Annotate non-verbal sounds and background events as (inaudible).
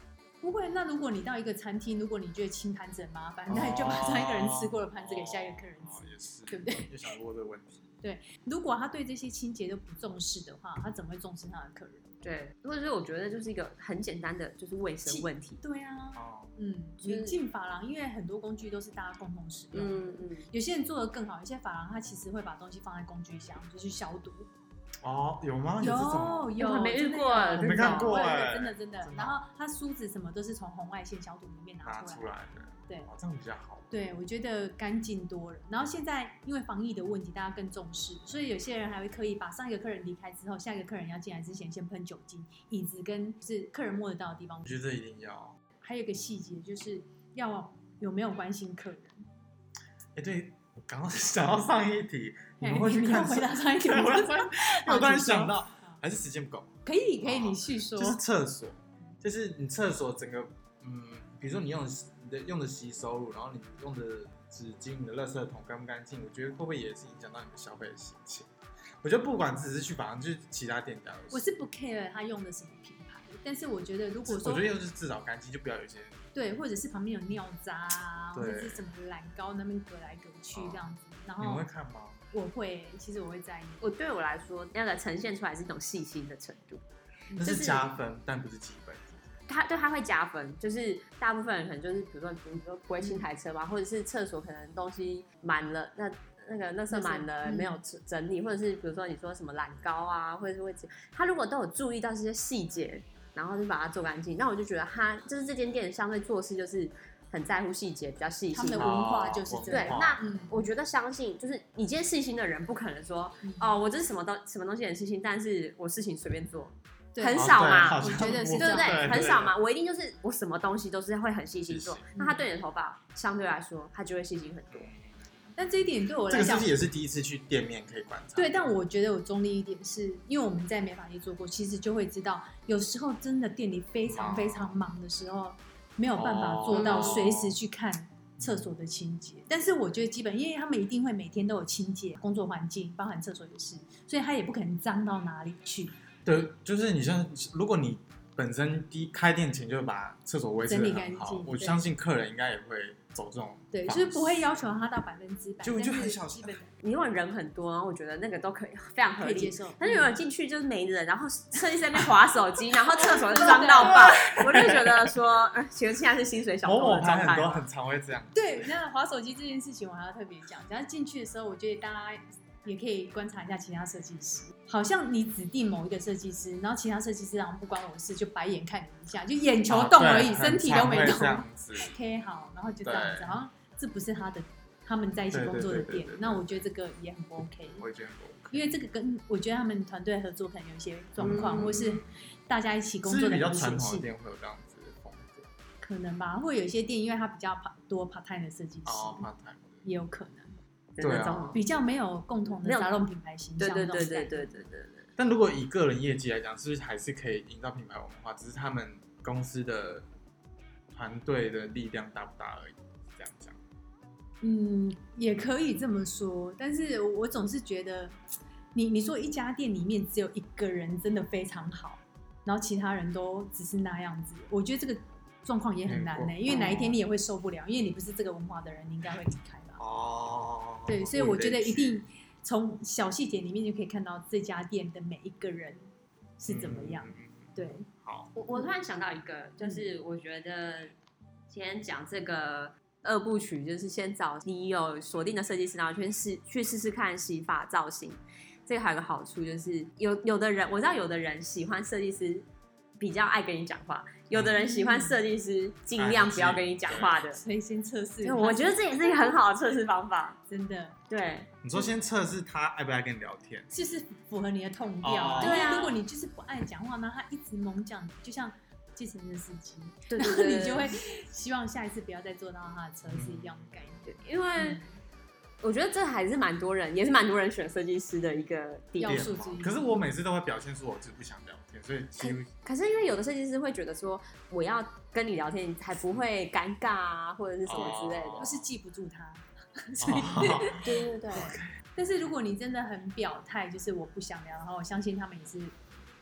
不会。那如果你到一个餐厅，如果你觉得清盘子很麻烦，那你就哦把上一个人吃过的盘子给下一个客人哦吃。也是，对不对？有想过这个问题？如果他对这些清洁都不重视的话，他怎么会重视他的客人？对，或者是我觉得就是一个很简单的就是卫生问题。对啊，哦，嗯，就是你进发廊，因为很多工具都是大家共同使用。嗯嗯，有些人做的更好，有些发廊他其实会把东西放在工具箱，就去消毒。哦，有吗？有这种？有，我还没遇过真的有我没看过对哎真的真的真。的然后它梳子什么都是从红外线消毒里面拿拿出出来。来的，对哦，这样比较好。对，我觉得干净多了。然后现在因为防疫的问题，大家更重视，所以有些人还会刻意把上一个客人离开之后，下一个客人要进来之前，先喷酒精，椅子跟就是客人摸得到的地方我。觉得这一定要。还有一个细节就是要有没有关心 (laughs) 客人。哎，对，我刚刚想到上一题，你们哎会去 (laughs) 你看要回厕？答上一个 (laughs) 对我问要题，说我突然想到好，还是时间不够，可以可以，好你叙说。就是厕所，就是你厕所整个，嗯，比如说你用的你的用的洗手乳，然后你用的纸巾、你的垃圾桶干不干净，我觉得会不会也是影响到你们消费的心情？我觉得不管只是去房，就是其他店家都我是不 care 他用的什么品牌，但是我觉得如果我说觉得就是至少干净，就不要有一些对，或者是旁边有尿渣啊，或对哦者是什么染膏那边隔来隔去这样子。然你们后会看吗？我会，其实我会在意。我对我来说，那个呈现出来是一种细心的程度。那就是是加分，但不是积分。他对他会加分，就是大部分人可能就是比如说，比如说不会嗯清台车嘛，或者是厕所可能东西满了，那那个垃圾满了垃圾没有整整理，或者是比如说你说什么懒高啊，或者是会他如果都有注意到这些细节，然后就把它做干净，那我就觉得他就是这间店相对做事就是很在乎细节，比较细他们心的。文化就是这对样，文化那嗯，我觉得相信就是你今天细心的人，不可能说嗯哦，我这是什么东什么东西很细心，但是我事情随便做，对啊很哦少对嘛好像我觉得是对不这对？样很少。嘛，我一定就是我什么东西都是会很细心做细。那他对你的头发相对来说，他就会细心很多对。但这一点对我这来个是讲不是，也是第一次去店面可以观察？对，但我觉得我中立一点是，因为我们在美发业做过，其实就会知道，有时候真的店里非常忙非常忙的时候，没有办法做到哦随时去看厕所的清洁。但是我觉得基本，因为他们一定会每天都有清洁工作环境，包含厕所也是，所以他也不可能脏到哪里去，对，就是你像，如果你本身第一开店前就把厕所维持整理的干很好净，我对相信客人应该也会走这种对，方就是不会式要求他到百分之百，就就但很是小基本你如果人很多，然后我觉得那个都可以，非常合可以接理。受。但是如果进去就是没人，然后设计师在那边划手机，然后厕所就脏到爆，我就觉得说，呃，其实现在是薪水小某偷某的状牌很态啊多吗。很常会这样，对，那滑手机这件事情我还要特别讲，只要进去的时候，我觉得大家也可以观察一下其他设计师。好像你指定某一个设计师，然后其他设计师好像不关我的事，就白眼看你一下，就眼球啊动对而已，很身体都常没会动这。样子， (laughs) OK，好，然后就这样子，对好像这不是他的，他们在一起工作的对对对点对对。对那我觉得这个也很不 OK，我也觉得很多因为这个跟我觉得他们团队合作可能有一些状况，嗯或是大家一起工是作的比较和谐传统的性店会有这样子的风格可能吧，会有一些店因为它比较 part- 多 part time 的设计师，哦 part time 的也有可能。的那对种啊比较没有共同的没有沙龙品牌形对象那对种感对觉，对对对对对。但如果以个人业绩来讲，是不是还是可以营造品牌文化？只是他们公司的团队的力量大不大而已。这样讲，嗯，也可以这么说，但是我总是觉得，你你说一家店里面只有一个人真的非常好，然后其他人都只是那样子，我觉得这个状况也很难呢、嗯因为哪一哦天你也会受不了，因为你不是这个文化的人，你应该会离开吧。哦对，所以我觉得一定从小细节里面就可以看到这家店的每一个人是怎么样。嗯嗯嗯嗯对，好，嗯我我突然想到一个，就是我觉得今天讲这个二部曲，就是先找你有锁定的设计师，然后先试去试试看洗发造型。这个还有个好处就是，有有的人我知道，有的人喜欢设计师比较爱跟你讲话，有的人嗯喜欢设计师尽量不要跟你讲话的。所以先测试对看。我觉得这也是一个很好的测试方法。真的对，你说先测试他爱不爱跟你聊天，就是符合你的痛调啊。哦因为对啊如果你就是不爱讲话，那他一直猛讲，就像计程车司机，对然对后对，你就会对希望下一次不要再坐到他的车是一样的概念。对因为嗯我觉得这还是蛮多人，也是蛮多人选设计师的一个点要。点素嘛之一可是我每次都会表现出我就是不想聊天，所以几 (laughs) 乎可是因为有的设计师会觉得说，我要跟你聊天，你才不会尴尬啊，或者是什么之类的。哦或是记不住他。 (laughs) 哦对对对，但是如果你真的很表态，就是我不想聊的话，我相信他们也是